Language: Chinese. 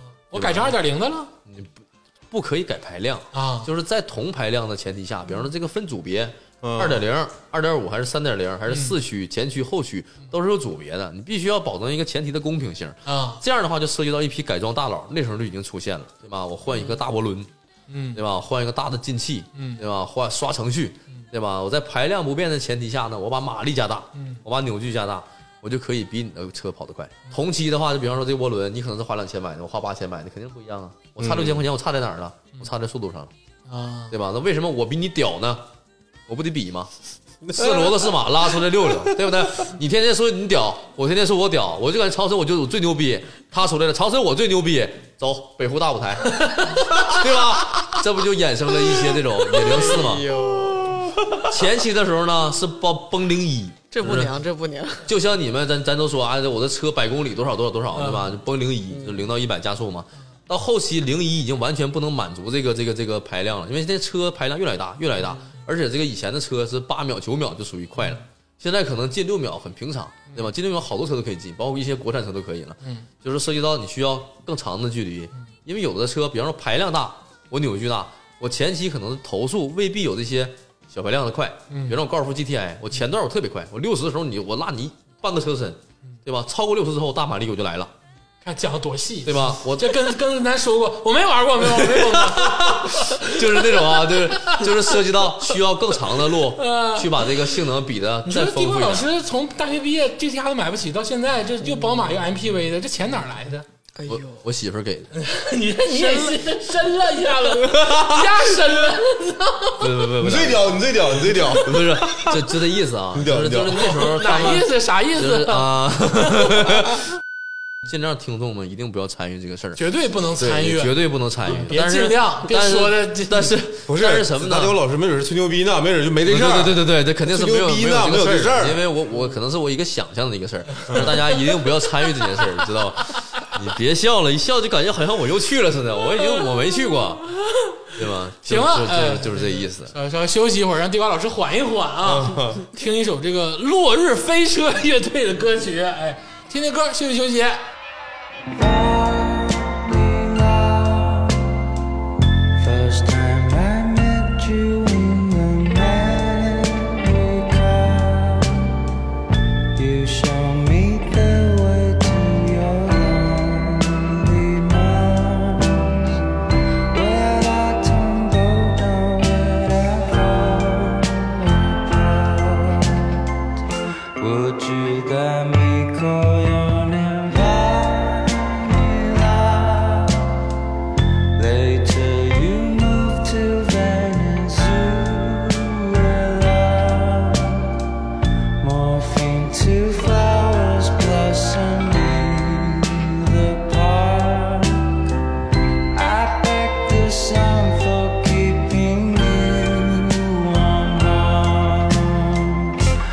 我改成二点零的了不可以改排量啊，就是在同排量的前提下，比方说这个分组别，嗯二点零、二点五还是三点零，还是四驱、前驱、后驱都是有组别的，你必须要保证一个前提的公平性。啊这样的话，就涉及到一批改装大佬，那时候就已经出现了，对吧？我换一个大涡轮，嗯对吧？换一个大的进气，嗯对吧？换刷程序，对吧？我在排量不变的前提下呢，我把马力加大，嗯我把扭矩加大，我就可以比你的车跑得快。同期的话，就比方说这涡轮，你可能是花两千买的，我花八千买的，肯定不一样啊。我差六千块钱，我差在哪儿了？嗯我差在速度上了，啊，对吧？那为什么我比你屌呢？我不得比吗？是骡子是马拉出来溜溜，对不对？你天天说你屌，我天天说我屌，我就感觉长春我就我最牛逼，他出来了，长春我最牛逼，走北湖大舞台， 对吧？这不就衍生了一些这种野零四嘛？前期的时候呢是崩崩零一，这不就是娘，这不娘，就像你们咱咱都说啊，我的车百公里多少多少多少，对吧？就崩零一，就零到一百加速嘛。到后期零一已经完全不能满足这个这个这个排量了，因为这车排量越来越大，越来越大，而且这个以前的车是八秒九秒就属于快了，现在可能近六秒很平常，对吧？近六秒好多车都可以进，包括一些国产车都可以了。嗯，就是涉及到你需要更长的距离，因为有的车，比方说排量大，我扭矩大，我前期可能投诉未必有这些小排量的快。嗯比方说我高尔夫 GTI，我前段我特别快，我六十的时候你我拉你半个车身，嗯对吧？超过六十之后大马力我就来了，看讲的多细，对？吧？我 这跟跟咱说过，我没玩过，没 玩过，没玩过，就是那种啊，就是就是涉及到需要更长 的路去把这个性能比的嗯你再说地丰方富一老点。师从大学毕业，这家都买不起，到现在这又宝马又 MPV 的，这钱哪儿来的？哎我呦，我媳妇儿给的，你这你也是深了一下 子，一下深了，不不不你不最屌，你最屌，你最 屌，不是，就就这意思啊，你就屌你是就屌是那时候他 哪们意思？啥意就 是思？啊，尽量听众们一定不要参与这个事儿，绝对不能对参与，啊绝对不能参与，别但是尽量别但是说的这但是不但是是什么大呢？刘老师没准是吹牛逼呢，没准就没这对事对儿。对对对，这肯定是没有吹牛逼没呢有没有这事事儿因为我我可能是我一个想象的一个事儿，但是大家一定不要参与这件事儿，知道 吧？你别笑了，一笑就感觉好像我又去了似的，我已经我没去过，对吧？就行了就哎就就是这意思。呃，稍微休息一会儿，让地瓜老师缓一缓啊， 听一首这个落日飞车乐队的歌曲，哎，听听歌，休息休息。 First time I met you in the memory car You show me the way to your lonely arms Where I tumble down, where I fall apart Would you let me call your name Vanilla? Later you moved to Venezuela, morphing to flowers blossoming in the park. I beg the sun for keeping you warm.